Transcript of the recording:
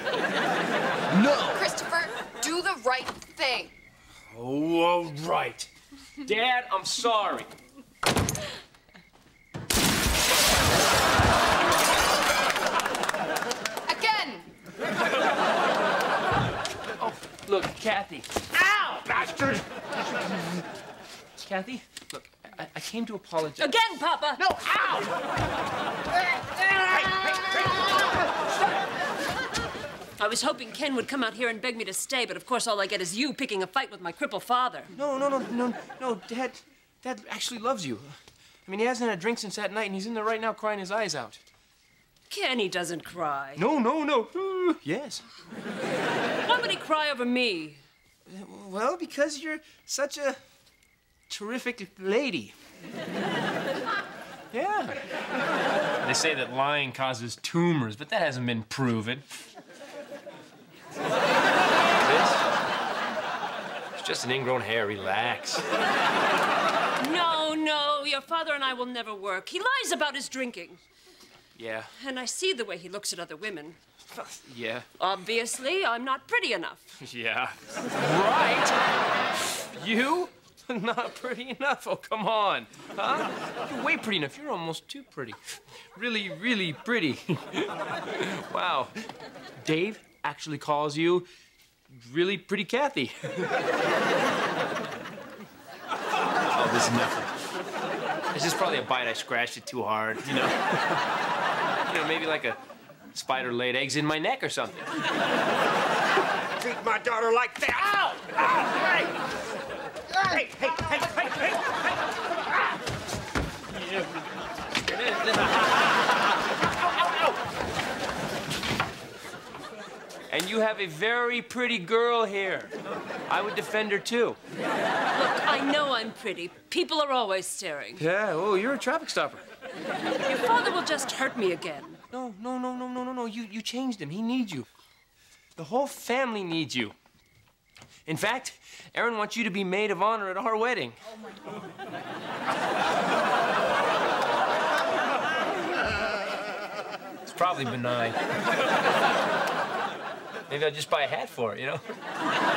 No. Christopher, do the right thing. Oh, all right. Dad, I'm sorry. Again. Oh, look, Kathy. Ow, bastard! Kathy, look, I, I came to apologize. Again, Papa. No, ow! I was hoping Ken would come out here and beg me to stay, but of course all I get is you picking a fight with my crippled father. No, no, no, no, no, Dad, Dad actually loves you. I mean, he hasn't had a drink since that night, and he's in there right now crying his eyes out. Kenny doesn't cry. No, no, no. Uh, yes. Why would he cry over me? Well, because you're such a terrific lady. Yeah. They say that lying causes tumors, but that hasn't been proven. This? It's just an ingrown hair. Relax. No, no, your father and I will never work. He lies about his drinking. Yeah. And I see the way he looks at other women. Yeah. Obviously, I'm not pretty enough. Yeah. Right? You? Not pretty enough. Oh, come on. Huh? You're way pretty enough. You're almost too pretty. Really, really pretty. wow. Dave actually calls you really pretty Kathy. oh, this is nothing. This is probably a bite I scratched it too hard, you know? you know, maybe like a spider laid eggs in my neck or something. Treat my daughter like that. Ow! Ow! Hey! Hey, hey, hey, hey, hey, hey! And you have a very pretty girl here. I would defend her too. Look, I know I'm pretty. People are always staring. Yeah, oh, you're a traffic stopper. Your father will just hurt me again. No, no, no, no, no, no, no. You, you changed him. He needs you. The whole family needs you. In fact, Erin wants you to be maid of honor at our wedding. Oh, my God. It's probably benign. Maybe I'll just buy a hat for it, you know?